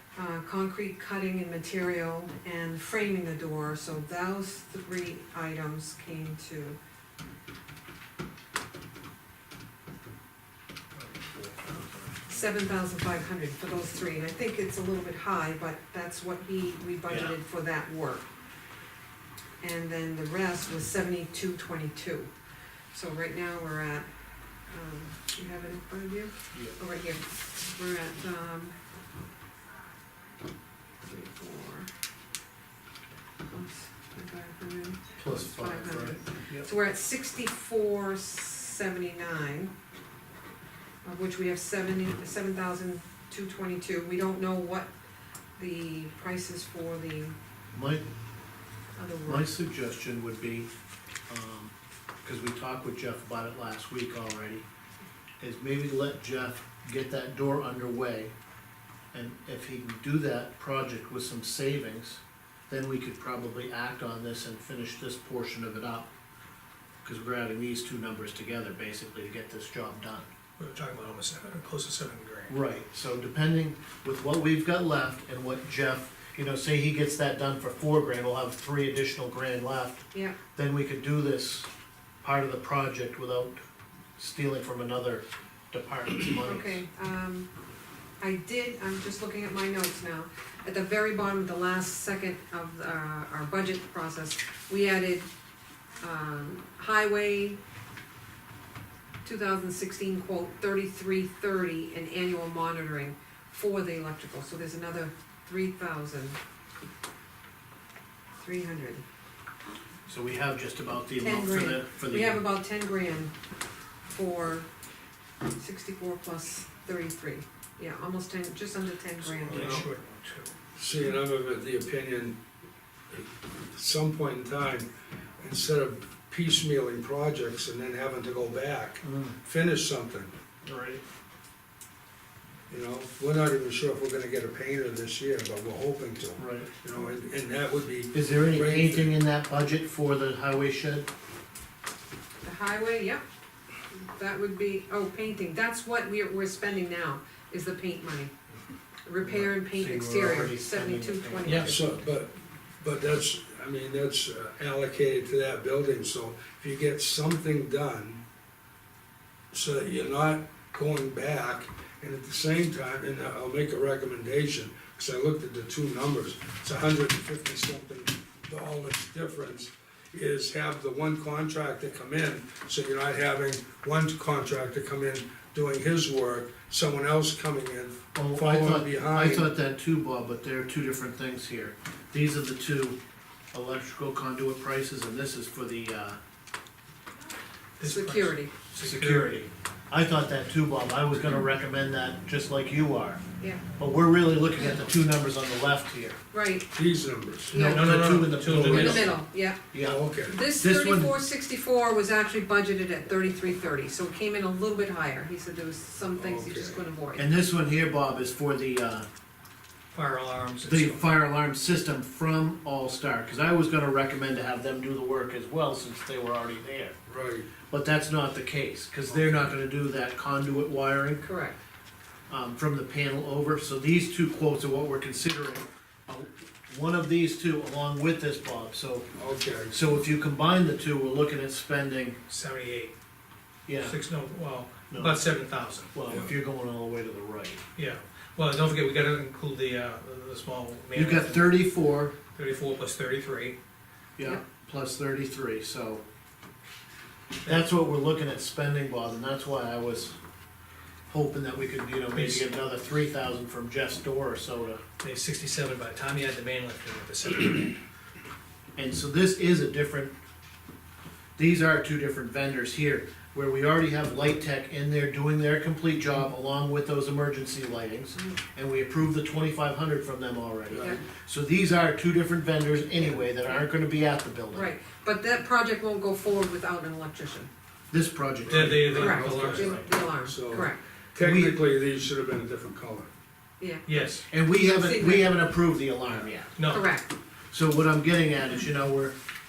uh, concrete cutting and material, and framing the door, so those three items came to seven thousand five hundred for those three, and I think it's a little bit high, but that's what he, we budgeted for that work. And then the rest was seventy-two twenty-two, so right now we're at, um, you have it in front of you? Yeah. Oh, right here, we're at, um, three, four, plus, I got it from him. Plus Five five, hundred. right? yeah. So we're at sixty-four seventy-nine, of which we have seventy, seven thousand two twenty-two. We don't know what the price is for the My, other my work. suggestion would be, um, cause we talked with Jeff about it last week already, is maybe let Jeff get that door underway. And if he can do that project with some savings, then we could probably act on this and finish this portion of it up. Cause we're adding these two numbers together basically to get this job done. We were talking about almost seven, close to seven grand. Right, so depending with what we've got left and what Jeff, you know, say he gets that done for four grand, we'll have three additional grand left. Yeah, Then we could do this part of the project without stealing from another department's money. okay, um, I did, I'm just looking at my notes now. At the very bottom, the last second of uh, our budget process, we added, um, highway two thousand sixteen quote thirty-three thirty and annual monitoring for the electrical, so there's another three thousand three hundred. So we have just about the Ten amount for the, grand. for the. We have about ten grand for sixty-four plus thirty-three, yeah, almost ten, just under ten grand. Only Yeah. short two. See, and I'm of the opinion, at some point in time, instead of piecemealing projects and then having to go back, Mm, finish something, Right, you know? We're not even sure if we're gonna get a painter this year, but we're hoping to, right. you know, and, and that would be, Is there any Right. painting in that budget for the highway shed? The highway, yep, that would be, oh, painting, that's what we're, we're spending now, is the paint money. Repair and paint So you were exterior, already spending the seventy-two paint. twenty. yeah, so, but, but that's, I mean, that's uh, allocated to that building, so if you get something done, so that you're not going back, and at the same time, and I'll make a recommendation, because I looked at the two numbers, it's a hundred and fifty something dollars difference, is have the one contractor come in, so you're not having one contractor come in doing his work, someone else coming in, Oh, I following thought, I behind. thought that too, Bob, but there are two different things here. These are the two electrical conduit prices, and this is for the, uh, This price- Security, security. I thought that too, Bob, I was gonna recommend that, just like you are, yeah, but we're really looking at the two numbers on the left here. right, These numbers. Yeah. No, no, The no, two no, in the two in the middle. in the middle. middle, yeah. Yeah, Yeah, okay. This This one- thirty-four sixty-four was actually budgeted at thirty-three thirty, so it came in a little bit higher, he said there was some things you just Okay. couldn't avoid. and this one here, Bob, is for the, uh, Fire alarms and the so. fire alarm system from All Star, cause I was gonna recommend to have them do the work as well, since they were already there. Right, But that's not the case, cause they're not gonna do that conduit wiring. Correct, um, from the panel over, so these two quotes are what we're considering. Uh, One of these two along with this, Bob, so, okay. so if you combine the two, we're looking at spending, Seventy-eight, yeah, six, no, well, No. about seven thousand, well, if you're going all the way to the right. yeah. Well, don't forget, we gotta include the, uh, the small. man- You've got thirty-four, Thirty-four plus thirty-three. yeah, Yep. plus thirty-three, so. That's what we're looking at spending, Bob, and that's why I was hoping that we could, you know, maybe get another three thousand from Jeff's door or so to They sixty-seven, by the time you add the man lift, you're at the seventy. And so this is a different, these are two different vendors here, where we already have Light Tech in there doing their complete job along with those emergency lightings. And we approved the twenty-five hundred from them already. yeah, So these are two different vendors anyway that aren't gonna be at the building. right, but that project won't go forward without an electrician, This project. The, the, the correct, alarms, the right. the alarm, So- correct, Technically, these should have been a different color. yeah, Yes, And we haven't, we Secret. haven't approved the alarm yet. no. correct, So what I'm getting at is, you know, we're